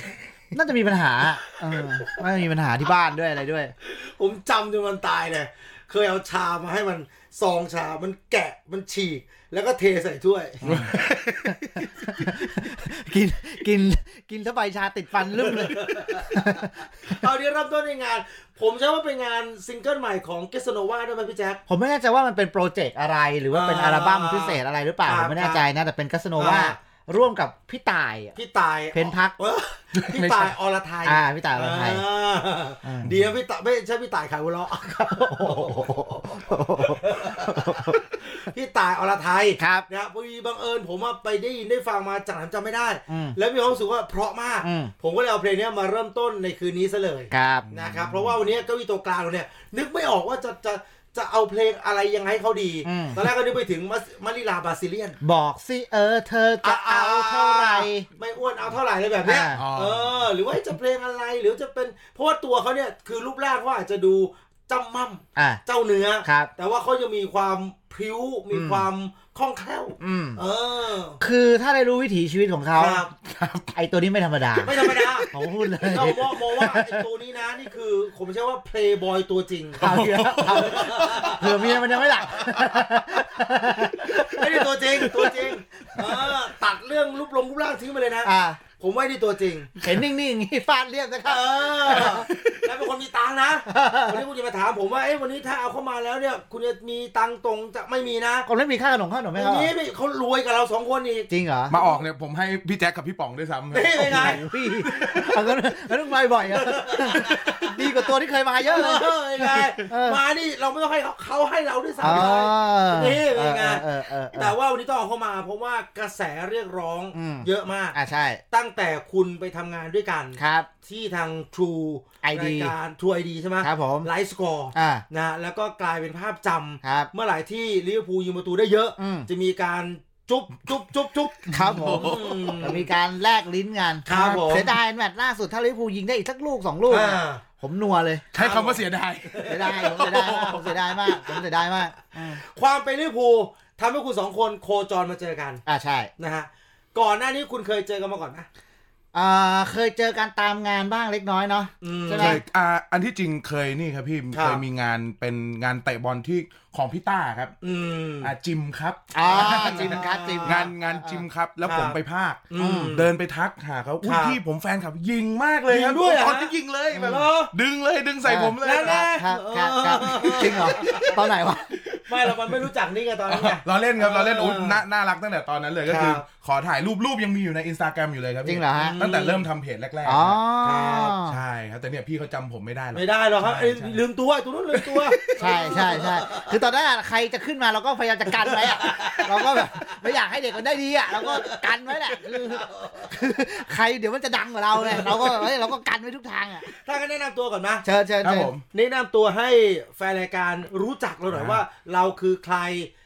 น่าจะมีปัญหาเออน่าจะมีปัญหาที่บ้านด้วยอะไรด้วย ผมจำจนมันตายเลย เคยเอาชามาให้มันซองชา มันแกะมันฉีก แล้วก็เทใส่ ถ้วย กินกินกินสบายชาติดฟันลืมเลย เอาเดี๋ยวเริ่มต้นในงาน ผมใช้ว่าเป็นงานซิงเกิลใหม่ของเกสโนวาด้วยไหมพี่แจ๊ค ผมไม่แน่ใจว่ามันเป็นโปรเจกต์อะไร หรือว่าเป็นอัลบั้มพิเศษอะไรหรือเปล่า อ่า ผมไม่แน่ใจนะ แต่เป็นกัสโนวา อ่า ร่วมกับพี่ต่ายอะ พี่ตาย เพนพัก เออพี่ ไม่ใช่ ตายอรไทย อ่าพี่ต่ายวันไทย อ่า อืม ดีนะพี่ตายไม่ใช่พี่ตายขายหัวเราะ พี่ตายอรไทย ครับ นะพอดีบังเอิญผมอะไปได้ยินได้ฟังมาจากไหนจำไม่ได้ อืม แล้วมีความรู้สึกว่าเพราะมาก อืม ผมก็เลยเอาเพลงเนี้ยมาเริ่มต้นในคืนนี้ซะเลย ครับ นะครับ เพราะว่าวันนี้เก็วีตัวกลางเราเนี่ยนึกไม่ออกว่าจะจะจะเอาเพลงอะไรยังไงให้เขาดี อืม ตอนแรกก็นึกไปถึงมัสมาริลาบราซิเลียน บอกสิเออเธอจะเอาเท่าไหร่ ไม่อ้วนเอาเท่าไหร่เลยแบบเนี้ย อ่า อ๋อ เออหรือว่าจะเพลงอะไรหรือจะเป็นเพราะว่าตัวเขาเนี่ยคือรูปร่างเขาอาจจะดูจำมั่ม อ่ะ เจ้าเนื้อ ครับ แต่ว่าเขายังมีความพริ้วมีความคล่องแคล่ว อืม เออ คือถ้าได้รู้วิถีชีวิตของเขา ครับ ไอตัวนี้ไม่ธรรมดา ไม่ธรรมดา ผมพูดเลย เรามองมองว่าไอ้ตัวนี้นะนี่คือผมเชื่อว่าเพลย์บอยตัวจริง เอาอีกแล้วเอาเผื่อเมียมันยังไม่หลับ ไม่ได้ตัวจริงตัวจริงเออตัดเรื่องรูปลงรูปร่างทิ้งไปเลยนะ อ่ะ ผมว่านี่ตัวจริง เห็นนิ่งๆอย่างงี้ฟาดเรียบนะค เอ รับ อแล้วเป็นคนมีตังค์นะวันนี้คุณจะมาถามผมว่าเอ้วันนี้ถ้าเอาเข้ามาแล้วเนี่ย คุณจะมีตังค์ตรงจะไม่มีนะ ก็ไม่มีค่าขนมข้าวหนมไหม อั ครับ นนี้พี่เขารวยกับเราสองคนอีก จริงเหรอ มาออกเนี่ยผมให้พี่แจ็คกับพี่ป๋องด้วยซ้ำครับ นี่เป็นไง พี่ เอาเงินเอาเงินมาบ่อย ๆอะดีกว่าตัวที่เคยมาเยอะเลย เออเป็นไง เออ มานี่เราไม่ต้องให้เขาเขาให้เราด้วย อ๋อ ซ้ำเลย นี่เป็นไง เออเออเออ แต่ว่าวันนี้ต้องเอาเข้ามาเพราะว่ากระแสเรียกร้อง อืม เยอะมาก อ่ะใช่ ตั้งแต่คุณไปทำงานด้วยกัน ครับ ที่ทาง True ID รายการ True ID ใช่ไหม ครับผม ไลฟ์สกอร์ อ่ะ นะแล้วก็กลายเป็นภาพจำ ครับ เมื่อไหร่ที่ลิเวอร์พูลยิงประตูได้เยอะ อืม จะมีการจุ๊บจุ๊บจุ๊บจุ๊บ ครับผมจะมีการแลกลิ้นกัน ครับผม เสียดายแมตช์ล่าสุดถ้าลิเวอร์พูลยิงได้อีกสักลูกสองลูก อ่า อะผมนัวเลย ใช้คำว่าเสียดาย เสียดายผมเสียดายมากผมเสียดายมากผมเสียดายมากอืม ความเป็นลิเวอร์พูลทำให้คุณสองคนโคจรมาเจอกัน อ่าใช่ นะฮะก่อนหน้านี้คุณเคยเจอกันมาก่อนไหม อ่าเคยเจอการตามงานบ้างเล็กน้อยเนาะ อืม ใช่ไห เค ม ยอ่าอันที่จริงเคยนี่ครับพี่ ครับ เคยมีงานเป็นงานเตะบอลที่ของพี่ต้าครับ อืม อ่าจิมครับ อ่าจิมครับจิมครับ งานงานจิมครับ แล้ว ครับ ผมไปภาค อืม เดินไปทักหาเขาอุ้ ค ย รับ พี่ผมแฟนครับยิงมากเลยครัยิบงด้วยเหรอ ตอนที่ยิงเลยแบบ เหรอ ดึงเลยดึงใส่ผมเลย แล้วนะ ครับครับครับจริงเหรอตอนไหนวะ ไม่เรามันไม่รู้จักนี่ไงตอนนี้ไง เราเล่นครับเราเล่น เออ อุ้ยน่าน่ารักตั้งแต่ตอนนั้นเลยก็คือ ครับ ขอถ่ายรูปรูปยังมีอยู่ในอินสตาแกรมอยู่เลยครับพี่ จริงเหรอฮะ ตั้งแต่เริ่มทำเพจแรกๆ อ๋อ ใช่ครับแต่เนี่ยพี่เขาจำผมไม่ได้หรอก ไม่ได้หรอกครับ ใช่ เอ้ย ใช่ ลืมตัวไอ้ตัวนู้นลืมตัว ใช่ใช่ใช่คือตอนนั้นอะใครจะขึ้นมาเราก็พยายามจะกันไว้อะเราก็แบบไม่อยากให้เด็กมันได้ดีอะเราก็กันไว้แหละคือคือใครเดี๋ยวมันจะดังกว่าเราเลยเราก็เฮ้ยเราก็กันไว้ทุกทางอะ ถ้างั้นแนะนำตัวก่อนนะ เชิญเชิญ ครับ เชิญ ผม แนะนำตัวให้แฟนรายการรู้จักเราหน่อย อ่า ว่า เราคือใคร